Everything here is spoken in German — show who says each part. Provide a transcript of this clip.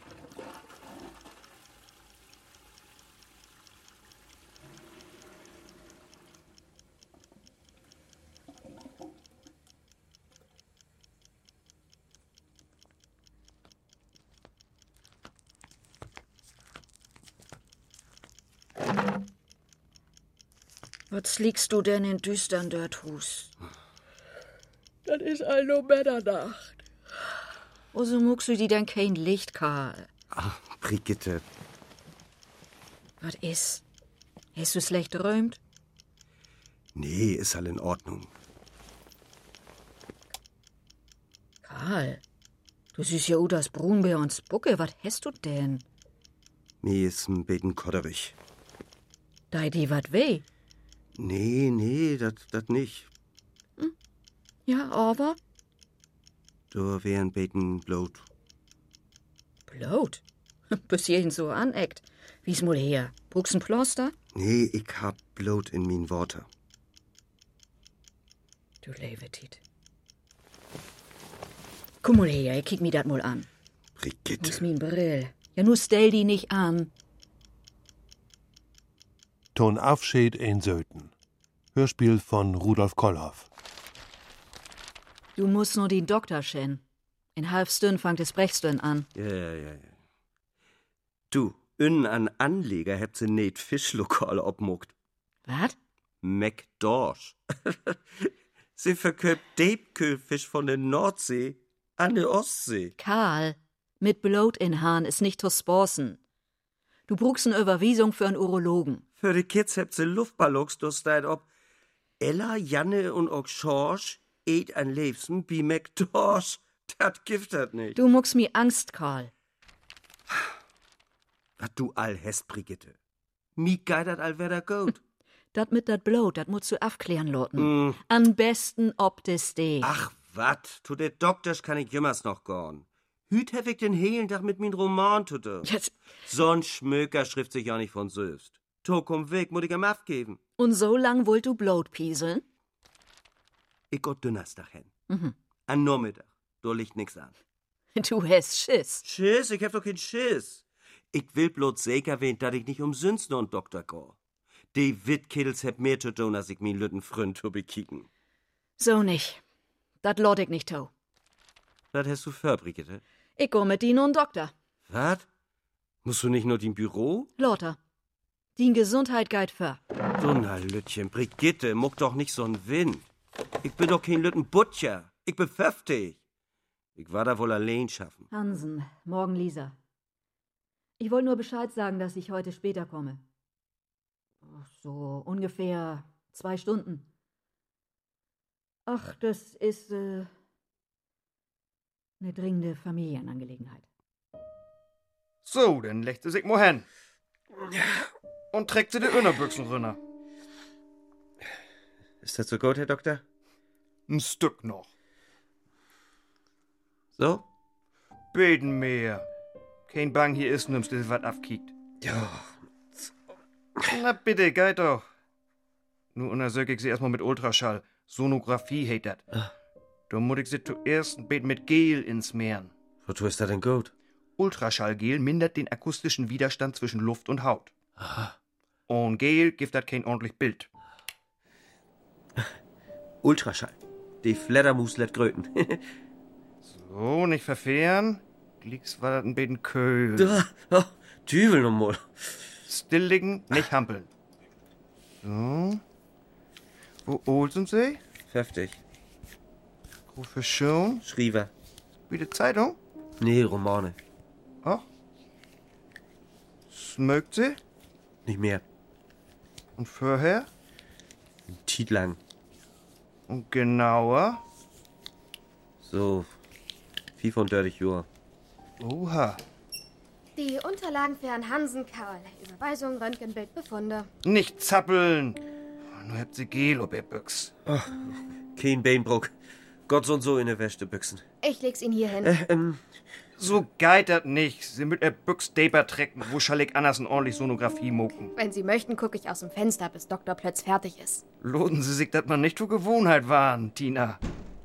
Speaker 1: Was liegst du denn in düstern Dörthus?
Speaker 2: Das ist eine Männernacht.
Speaker 1: O so muckst du dir denn kein Licht, Karl?
Speaker 3: Ach, Brigitte.
Speaker 1: Was ist? Hast du schlecht träumt?
Speaker 3: Nee, ist all in Ordnung.
Speaker 1: Karl, du siehst ja Udas Brunbär und Spucke. Was hast du denn?
Speaker 3: Nee, ist ein bisschen kodderig.
Speaker 1: Da die wat weh?
Speaker 3: Nee, nee, das nicht.
Speaker 1: Ja, aber?
Speaker 3: Du wären beten blöd.
Speaker 1: Blöd. Bis hierhin so aneckt. Wie's mal her? Buchsen Ploster?
Speaker 3: Nee, ich hab blöd in min Worte.
Speaker 1: Du Levetit. Komm mal her, ich kick mir dat mal an. Das ist
Speaker 3: Brigitte.
Speaker 1: min Brill. Ja, nur stell die nicht an.
Speaker 4: Ton Afschied in Söten. Hörspiel von Rudolf Kollhoff.
Speaker 1: Du musst nur den Doktor schen. In halb Stünn fangt es Brechstünn an.
Speaker 3: Ja, ja, ja, ja. Du, innen an Anleger hebt sie net Fischlokal obmuckt.
Speaker 1: Wat?
Speaker 3: McDorsch. sie verköpft Debkühlfisch von der Nordsee an der Ostsee.
Speaker 1: Karl, mit Blut in Hahn ist nicht zu sporsen. Du brugst eine Überwiesung für einen Urologen.
Speaker 3: Für die Kids hebt sie Luftballons durchs Leid ob. Ella, Janne und auch Schorsch et an liebsten bi McDorsch. Dat giftet halt nicht.
Speaker 1: Du muckst mir Angst, Karl.
Speaker 3: Was du all hast, Brigitte. Mi geidert all wer da gut.
Speaker 1: Dat mit dat Blut, dat musst du aufklären, Lorten.
Speaker 3: Mm.
Speaker 1: Am besten ob des D.
Speaker 3: Ach, wat? Tu der Doktor kann ich jümmers noch gorn. Hüt hef ich den hehlen Tag mit min Roman tute.
Speaker 1: Jetzt,
Speaker 3: So'n Schmöker schrift sich ja nicht von selbst. To komm weg, muss ich am abgeben.
Speaker 1: und so lang wollt du Blut pieseln?
Speaker 3: Ich gott Dünnerstag hin.
Speaker 1: Mhm.
Speaker 3: An Nachmittag. Da liegt nix an.
Speaker 1: Du hast Schiss.
Speaker 3: Schiss, ich hab doch keinen Schiss. Ich will bloß sicher wen, dass ich nicht umsünst noch einen Doktor go. Die Wittkiddels hab mehr zu tun, als ich min lütten Freund zu bekicken.
Speaker 1: So nicht. Dat lot ich nicht tau.
Speaker 3: Was hast du für, Brigitte?
Speaker 1: Ich go mit dir nun Doktor.
Speaker 3: Was? Musst du nicht nur im Büro?
Speaker 1: Lotter. Dien Gesundheit geit für.
Speaker 3: Donnerlütchen, Brigitte, muck doch nicht so einen Wind. Ich bin doch kein Lütten Butcher. Ich bin 50. Ich war da wohl allein schaffen.
Speaker 1: Hansen, morgen Lisa. Ich wollte nur Bescheid sagen, dass ich heute später komme. Ach, So ungefähr zwei Stunden. Ach, das ist äh, eine dringende Familienangelegenheit.
Speaker 5: So, dann legte sich mal hin. Und trägte die Innerbüchsen runter.
Speaker 3: Ist das so gut, Herr Doktor?
Speaker 5: Ein Stück noch.
Speaker 3: So?
Speaker 5: Beten mehr. Kein Bang hier ist, nimmst du was abkickt.
Speaker 3: Ja.
Speaker 5: Na bitte, geht doch. Nur untersöck ich sie erstmal mit Ultraschall. Sonographie hätt dat. Da muss ich sie zuerst ein Bett mit Gel ins Meeren.
Speaker 3: Wozu ist das denn gut?
Speaker 5: Ultraschallgel mindert den akustischen Widerstand zwischen Luft und Haut. Und Gel gibt dat kein ordentlich Bild.
Speaker 3: Ultraschall. Die Fledermaus lädt gröten.
Speaker 5: So, nicht verfehren. Glicks war dat ein Beten Köhl.
Speaker 3: oh, Tübel noch mal.
Speaker 5: Still liegen, nicht hampeln. So. Wo Olsen sie?
Speaker 3: 50.
Speaker 5: Rufe schon.
Speaker 3: Schriever.
Speaker 5: Wieder Zeitung?
Speaker 3: Nee, Romane.
Speaker 5: Ach. Smögt sie?
Speaker 3: Nicht mehr.
Speaker 5: Und vorher?
Speaker 3: Ein Tiet lang.
Speaker 5: Und genauer?
Speaker 3: So. Wie von Dirty Jura.
Speaker 5: Oha.
Speaker 6: Die Unterlagen für Herrn Hansen, Karl. Überweisung, Röntgenbild, Befunde.
Speaker 5: Nicht zappeln! Ah, Nur habt sie Gel, ob ihr Büchs.
Speaker 3: Kein Bainbrook. Gott so und so in der Wäschebüchsen.
Speaker 6: Ich leg's Ihnen hier hin.
Speaker 3: Ähm,
Speaker 5: So geitert nicht. Sie mit der Büchsdeber trecken, wo Schalek Andersen ordentlich Sonographie mucken.
Speaker 6: Wenn Sie möchten, gucke ich aus dem Fenster, bis Dr. Plötz fertig ist.
Speaker 5: Loden Sie sich, dass man nicht zur Gewohnheit waren, Tina.